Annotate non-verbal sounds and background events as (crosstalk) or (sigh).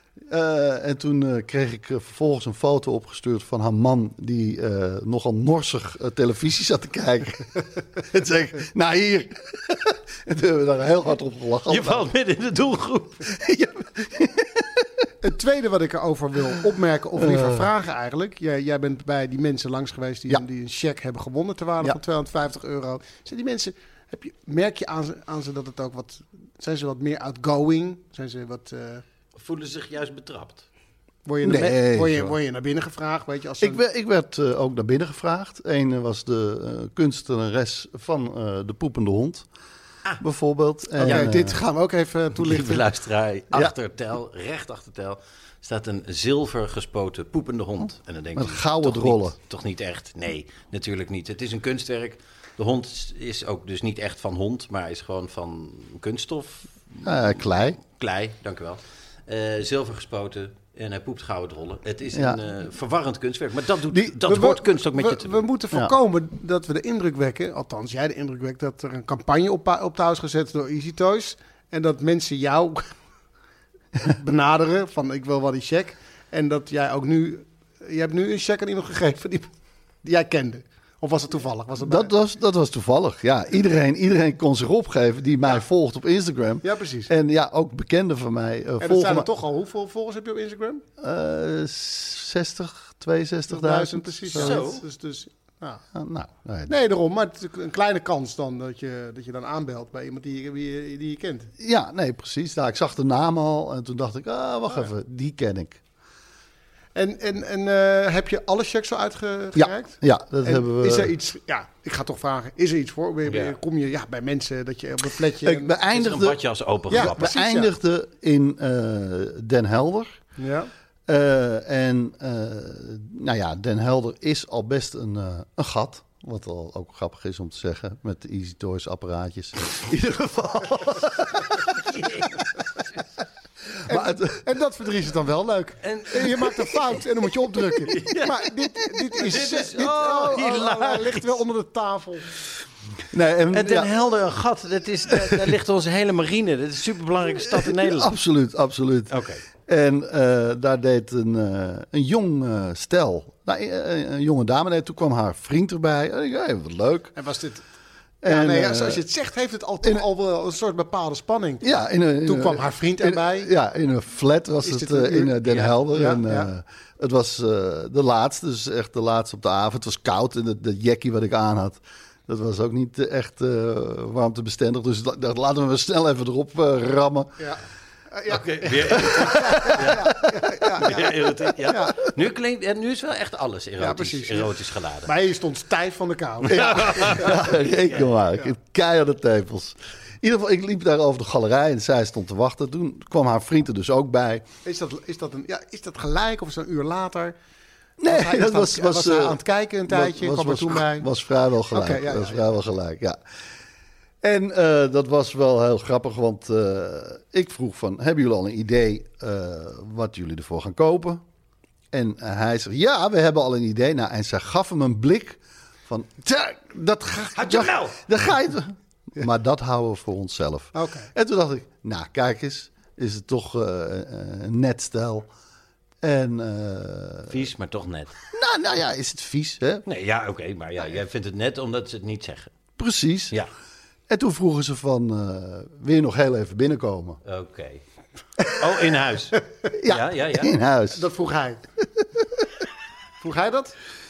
Eh, en toen eh, kreeg ik vervolgens een foto opgestuurd van haar man... die eh, nogal norsig televisie zat te kijken. (laughs) en zei ik, nou hier. (laughs) en toen hebben we daar heel hard op gelachen. Je valt midden in de doelgroep. (laughs) Het tweede wat ik erover wil opmerken, of liever vragen eigenlijk. Jij, jij bent bij die mensen langs geweest die, Ja. die een cheque hebben gewonnen ter waarde Ja. van 250 euro. Zijn die mensen, heb je, merk je aan ze, aan ze dat het ook wat... Zijn ze wat meer outgoing? Zijn ze wat... eh, Voelen zich juist betrapt. word, je naar, Nee, word, je, word je naar binnen gevraagd? Weet je, als ze- Ik, werd- ik werd eh, ook naar binnen gevraagd. Eén was de eh, kunstenares van eh, De Poepende Hond, bijvoorbeeld. En, eh, dit gaan we ook even Lieve toelichten. luisteraar, achter tel, recht achter tel, staat een zilver gespoten poepende hond. En dan denk Met je, gouden toch. Niet, toch niet echt? Nee, natuurlijk niet. Het is een kunstwerk. De hond is ook dus niet echt van hond, maar is gewoon van kunststof. eh, klei. Klei, dank u wel. Eh, zilver gespoten en hij poept gouden drollen. Het is Ja. een eh, verwarrend kunstwerk, maar dat, doet, Die- dat we- hoort we- kunst ook met we, je te We doen. moeten Ja. voorkomen dat we de indruk wekken, althans jij de indruk wekt, dat er een campagne op, op touw is gezet door Easy Toys. En dat mensen jou (laughs) benaderen van ik wil wel die check. En dat jij ook nu, je hebt nu een check aan iemand gegeven die, die jij kende. Of was het toevallig? Was het Dat was, dat was toevallig. Ja, iedereen, iedereen kon zich opgeven die mij volgt op Instagram. Ja, precies. En, En ja, ook bekenden van mij uh, dat volgen. zijn er toch al, hoeveel volgers heb je op Instagram? eh, 60, 62.000. Duizend precies. zoiets. Dus, dus, nou. Ah, nou, nee. Nee, daarom. Maar het is een kleine kans dan dat je, dat je dan aanbelt bij iemand die, je- die, je- die je kent. Ja, nee, precies. Nou, ik zag de naam al en toen dacht ik, ah, wacht even, die ken ik. En, en, en eh, heb je alle checks al Ja, uitgereikt? ja dat En hebben we. Is er iets, ja, ik ga toch vragen, is er iets voor? Ja. Kom je ja, bij mensen dat je op een fletje... ik een beëindigde, badjas open Ja, beëindigde in eh, Den Helder. ja. Eh, en eh, nou ja, Den Helder is al best een, eh, een gat. Wat al ook grappig is om te zeggen. Met de Easy Toys apparaatjes. (laughs) In ieder geval. (laughs) maar het, En dat verdriet is dan wel leuk. En, je maakt een fout en dan moet je opdrukken. (laughs) Maar dit, dit is... Dit is- dit- oh, hij hilarisch. ligt wel onder de tafel. nee, en, En Den ja, Helder, een gat, dat is, daar, daar ligt onze hele marine. Dat is een superbelangrijke stad in (laughs) Nederland. absoluut, absoluut. Oké. En eh, daar deed een, eh, een jong eh, stel. Nou, eh, een jonge dame. Nee, toen kwam haar vriend erbij. En ik dacht, hey, wat leuk. En was dit... En, ja, nee, eh, als, als je het zegt, heeft het al, al wel een soort bepaalde spanning. Ja, in een, in Toen kwam haar vriend erbij. ja, in een flat was Is het eh, in eh, Den Ja. Helder. Ja, en, eh, ja. Het was eh, de laatste, dus echt de laatste op de avond. Het was koud en dat, dat jackie wat ik aan had, dat was ook niet eh, echt eh, warmtebestendig. Dus ik dacht, laten we snel even erop eh, rammen. Ja. Eh, ja. Oké, (laughs) weer erotiek. Weer erotiek, ja. Nu, klinkt, en nu is wel echt alles erotisch, precies. erotisch geladen. Maar je stond stijf van de kou. Ja, reken maar. Keiharde tepels. In ieder geval, ik liep daar over de galerij en zij stond te wachten. Toen kwam haar vriend er dus ook bij. Is dat, is dat, een, ja, is dat gelijk of is dat een uur later? Nee, was hij, dat was, aan, was, eh, aan het kijken een tijdje? Was, kwam was, er toen bij? was vrijwel gelijk. Ja, ja, was ja. vrijwel gelijk, ja. En eh, dat was wel heel grappig, want eh, ik vroeg van... hebben jullie al een idee eh, wat jullie ervoor gaan kopen? En hij zegt, ja, we hebben al een idee. Nou, en zij gaf hem een blik van... "Tja, Dat ga, Had je dat- wel? Dat ga je... Maar dat houden we voor onszelf. Oké. En toen dacht ik, nou, kijk eens, is het toch eh, een net stel. En, eh, Vies, maar toch net. nou, nou ja, is het vies, hè? Nee, ja, oké, maar ja, jij vindt het net omdat ze het niet zeggen. Precies. Ja, En toen vroegen ze van, eh wil je nog heel even binnenkomen? oké. Oh, in huis. (laughs) Ja, ja, ja. In huis. Dat vroeg hij. (laughs) vroeg hij dat?